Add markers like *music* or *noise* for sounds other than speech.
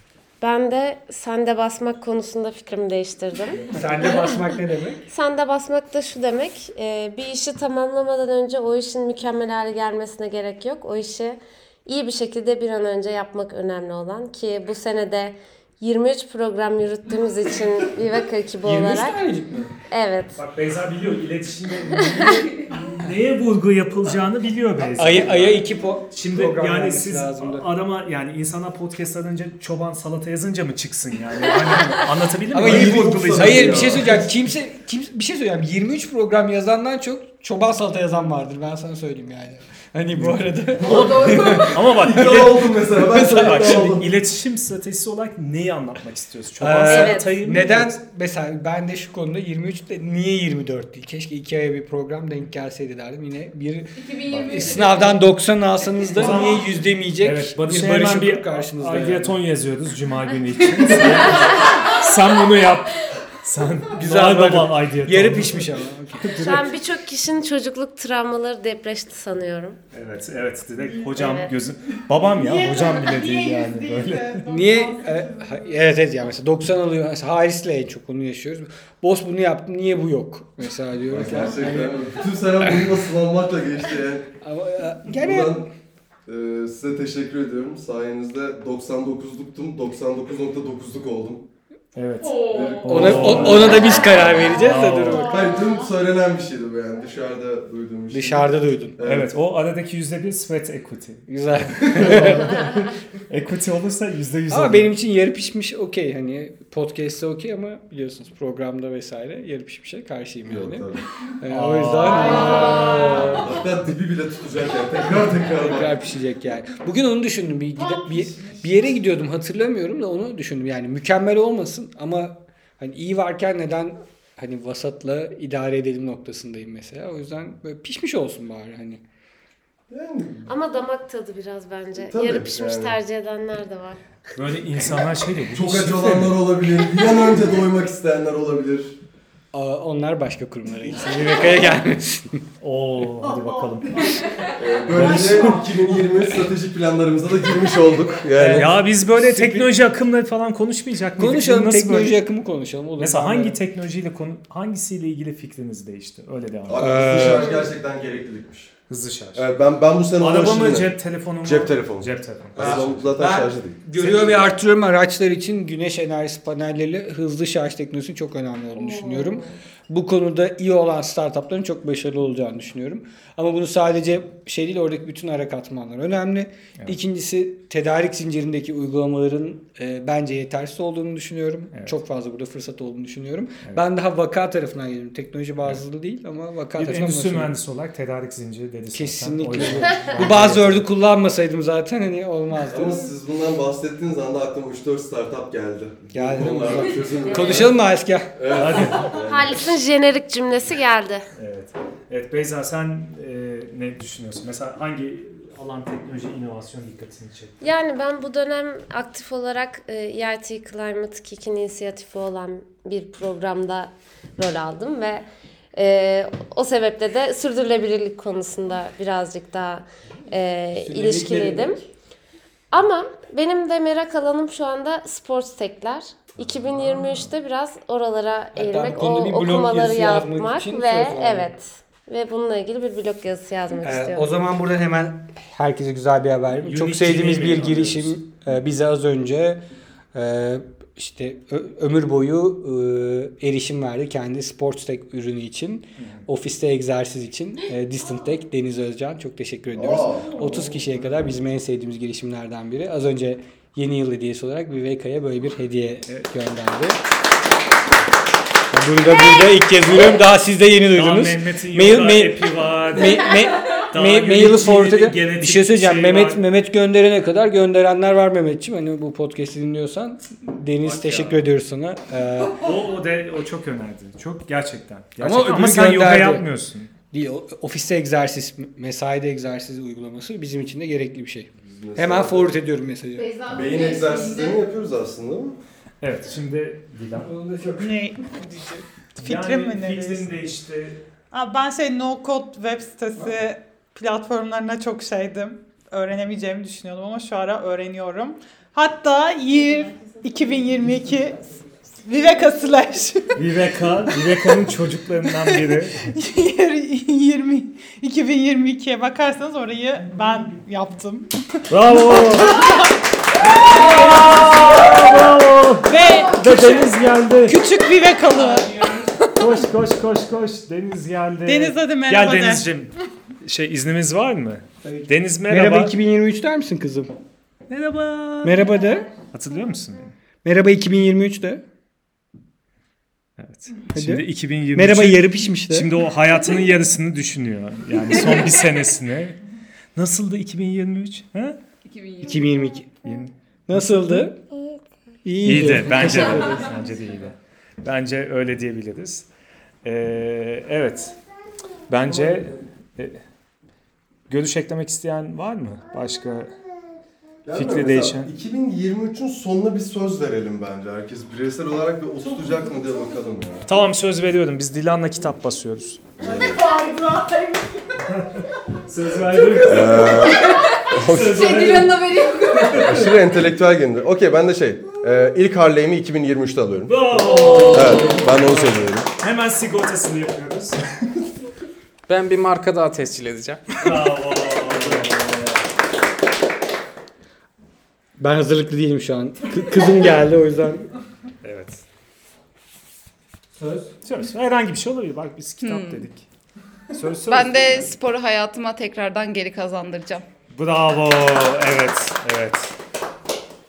Ben de sende basmak konusunda fikrimi değiştirdim. *laughs* Sende basmak ne demek? sende basmak da şu demek, e, bir işi tamamlamadan önce o işin mükemmel hale gelmesine gerek yok. O işi iyi bir şekilde bir an önce yapmak önemli olan ki bu senede 23 program *laughs* yürüttüğümüz için Vivek ekibi 23 olarak. tanecik mi? Evet. Bak Beyza biliyor iletişimde *laughs* neye vurgu yapılacağını biliyor Beyza. Ay, aya iki po Şimdi program yani vermesi siz lazımdı. adama yani insana podcast arayınca çoban salata yazınca mı çıksın yani? Hani anlatabildim Ama mi? Neyi yirmi- vurgulayacağız Hayır ya? bir şey söyleyeceğim. Kimse, kimse bir şey söyleyeceğim. 23 program yazandan çok çoban salata yazan vardır. Ben sana söyleyeyim yani. *laughs* Hani bu arada. Ama bak, Ne oldu mesela? Ben sana bak ne oldu? şimdi iletişim stratejisi olarak neyi anlatmak istiyorsun? Çoban Ee, salatayı mı? Neden mesela ben de şu konuda 23 de niye 24 değil? Keşke iki aya bir program denk gelseydi derdim. Yine bir 2020 sınavdan 90 alsanız da niye yüz demeyecek? Evet, Barış bir hemen Barış bir bir karşınızda. yani. Argeton yazıyoruz Cuma günü için. sen, sen bunu yap. Sen Güzel Noel bölüm. Baba Argeton. Yarı pişmiş ama. okey. Şu an birçok kişinin çocukluk travmaları depreşti sanıyorum. Evet, evet. Direkt hocam Evet. gözüm. Babam ya, Niye- hocam bile değil niye yani yüzde böyle. yüzde? Niye? e, ha- evet evet yani mesela 90 alıyor. Mesela Haris'le en çok onu yaşıyoruz. Boss bunu yaptı niye bu yok? Mesela diyoruz. Gerçekten bütün senem bununla sıvanmakla geçti yani. Ama e, gene Buradan e, size teşekkür ediyorum. Sayenizde 99'luktum, 99.9'luk oldum. Evet. ona, o- ona da biz karar vereceğiz de dur bakalım. Hayır dün söylenen bir şeydi bu yani dışarıda duyduğum bir şey. Dışarıda duydum. Evet, o aradaki yüzde bir sweat equity. Güzel. Equity olursa yüzde yüz Ama olur. benim için yarı pişmiş okey hani podcast'te okey ama biliyorsunuz programda vesaire yarı pişmişe karşıyım Yok yani. tabii. E, o yüzden Hatta dibi bile tutacak yani tekrar tekrar bak. tekrar pişecek yani. Bugün onu düşündüm. Bir, gide- bir, bir yere gidiyordum hatırlamıyorum da onu düşündüm. Yani mükemmel olmasın ama hani iyi varken neden hani vasatla idare edelim noktasındayım mesela. O yüzden böyle pişmiş olsun bari hani. Yani Ama damak tadı biraz bence. Tabii, Yarı pişmiş yani. tercih edenler de var. Böyle insanlar şey diyor. bu çok şifre acı mi? *laughs* olanlar olabilir. Bir an önce doymak isteyenler olabilir. Aa, onlar başka kurumlara gitsin. YBK'ya gelmesin. *laughs* Oo hadi *laughs* bakalım. Ee, böylece 2020 stratejik planlarımıza da girmiş olduk. Yani Ya biz böyle teknoloji akımları falan konuşmayacak mıydık? konuşalım Nasıl teknoloji böyle- akımı konuşalım. Olur. Mesela Ben hangi de- teknolojiyle konu hangisiyle ilgili fikriniz değişti? Öyle devam. Abi, hızlı şarj gerçekten gereklilikmiş. Hızlı şarj. Evet Ee, e, ben ben bu sene Araba mı ulaşımla- cep telefonu mu? Cep telefonu. Cep telefonu. Arabam zaten Ben- şarjı değil. Görüyor ve arttırıyorum araçlar için güneş enerjisi panelleriyle hızlı şarj teknolojisinin çok önemli olduğunu düşünüyorum. Bu konuda iyi olan startupların çok başarılı olacağını düşünüyorum. Ama bunu sadece şey değil oradaki bütün ara katmanlar önemli. İkincisi tedarik zincirindeki uygulamaların e, bence yetersiz olduğunu düşünüyorum. Evet. Çok fazla burada fırsat olduğunu düşünüyorum. Evet. Ben daha vaka tarafından geliyorum. Teknoloji bazlı değil ama vaka Bir tarafından endüstri bahsediyorum. mühendisi olarak tedarik zinciri dedi. zaten. Kesinlikle. O yüzden- *laughs* Bu bazı ördü kullanmasaydım zaten hani olmazdı. Ama siz bundan bahsettiğiniz anda aklıma 3-4 startup geldi. Geldi mi? Onlardan çözüm- Konuşalım mı Asker? Hadi. Halis'in jenerik cümlesi geldi. Evet. Evet Beyza sen e, ne düşünüyorsun? Mesela hangi alan teknoloji inovasyon dikkatini çekti? Yani ben bu dönem aktif olarak e, EIT Climate Kick'in inisiyatifi olan bir programda rol aldım ve e, o sebeple de sürdürülebilirlik konusunda birazcık daha e, ilişkiliydim. Ama benim de merak alanım şu anda sports tech'ler. 2023'te biraz oralara bu eğilmek, o konuda bir blog okumaları yazısı yazmak yapmak için ve söz verdim. evet ve bununla ilgili bir blog yazısı yazmak Ee, istiyorum. o zaman buradan hemen herkese güzel bir haber. vereyim. Çok Unique sevdiğimiz bir Gmail'i girişim e, bize az önce e, işte ö- ömür boyu e, erişim verdi kendi Sports Tech ürünü için. Ofiste egzersiz için. E, Distant Tech Deniz Özcan çok teşekkür ediyoruz. Aa. 30 kişiye kadar bizim en sevdiğimiz girişimlerden biri. Az önce yeni yıl hediyesi olarak Viveka'ya böyle bir hediye gönderdi. Bunu da burada ilk kez duyuyorum. Daha siz de yeni duydunuz. Mehmet'in Mail- yolda mail- epi var. Me, me, Daha me, yürüyüş maili yeri, forward'a genetik bir şey söyleyeceğim. şey Mehmet var. Mehmet gönderene kadar gönderenler var Mehmetçim. Hani bu podcast'i dinliyorsan Deniz Bak teşekkür ediyoruz sana. Ee, o, o, de, o çok önerdi. Çok gerçekten. gerçekten. Ama Ama, öbürü sen yoga gönderdi. yapmıyorsun. değil, o- ofiste egzersiz, mesaide egzersiz uygulaması bizim için de gerekli bir şey. Mesela- Hemen forward ediyorum mesajı. *laughs* Beyin egzersizlerini yapıyoruz aslında değil mi? Evet şimdi Dilan. Ne? Fikrim yani, mi ne? Fikrin değişti. Aa, ben şey no code web sitesi platformlarına çok şeydim. Öğrenemeyeceğimi düşünüyordum ama şu ara öğreniyorum. Hatta yıl 2022 Viveka slash Viveka. Viveka'nın çocuklarından biri. year *laughs* 20 2022'ye bakarsanız orayı ben yaptım. Bravo. Bravo. Ve Ve Deniz geldi. küçük Vivekalı koş koş koş koş. Deniz geldi. Deniz hadi Gel merhaba de. Deniz'cim. Şey iznimiz var mı? Tabii ki. Deniz merhaba. Merhaba 2023 der misin kızım? Merhaba. Merhaba de. Hatırlıyor musun beni? Merhaba 2023 de. Evet. Hadi. Şimdi 2023. Merhaba yarı pişmiş de. Şimdi o hayatının yarısını düşünüyor. Yani son bir senesini. Nasıldı 2023? Ha? 2020. 2022. Yeni- Nasıldı? İyiydi. İyiydi. Bence de. Teşekkür ederim. Bence de iyiydi. Bence öyle diyebiliriz. Ee, evet. Bence e, görüş eklemek isteyen var mı? Başka Fikri mesela değişen. 2023'ün sonuna bir söz verelim bence. Herkes bireysel olarak bir oturtacak mı diye bakalım ya. Tamam söz veriyorum. Biz Dilan'la kitap basıyoruz. söz verdim. Ee, *laughs* Şey, haberi yok. Aşırı entelektüel gelince. Okey ben de şey. e, ilk Harley'imi 2023'te alıyorum. Evet ben de onu söylüyorum. Hemen sigortasını yapıyoruz. Ben bir marka daha tescil edeceğim. Bravo. Ben hazırlıklı değilim şu an. Kı- kızım geldi o yüzden. Evet. Söz. Söz. Herhangi bir şey olabilir. Bak biz kitap Hmm. dedik. Söz söz. Ben de sporu hayatıma tekrardan geri kazandıracağım. Bravo. Evet. Evet.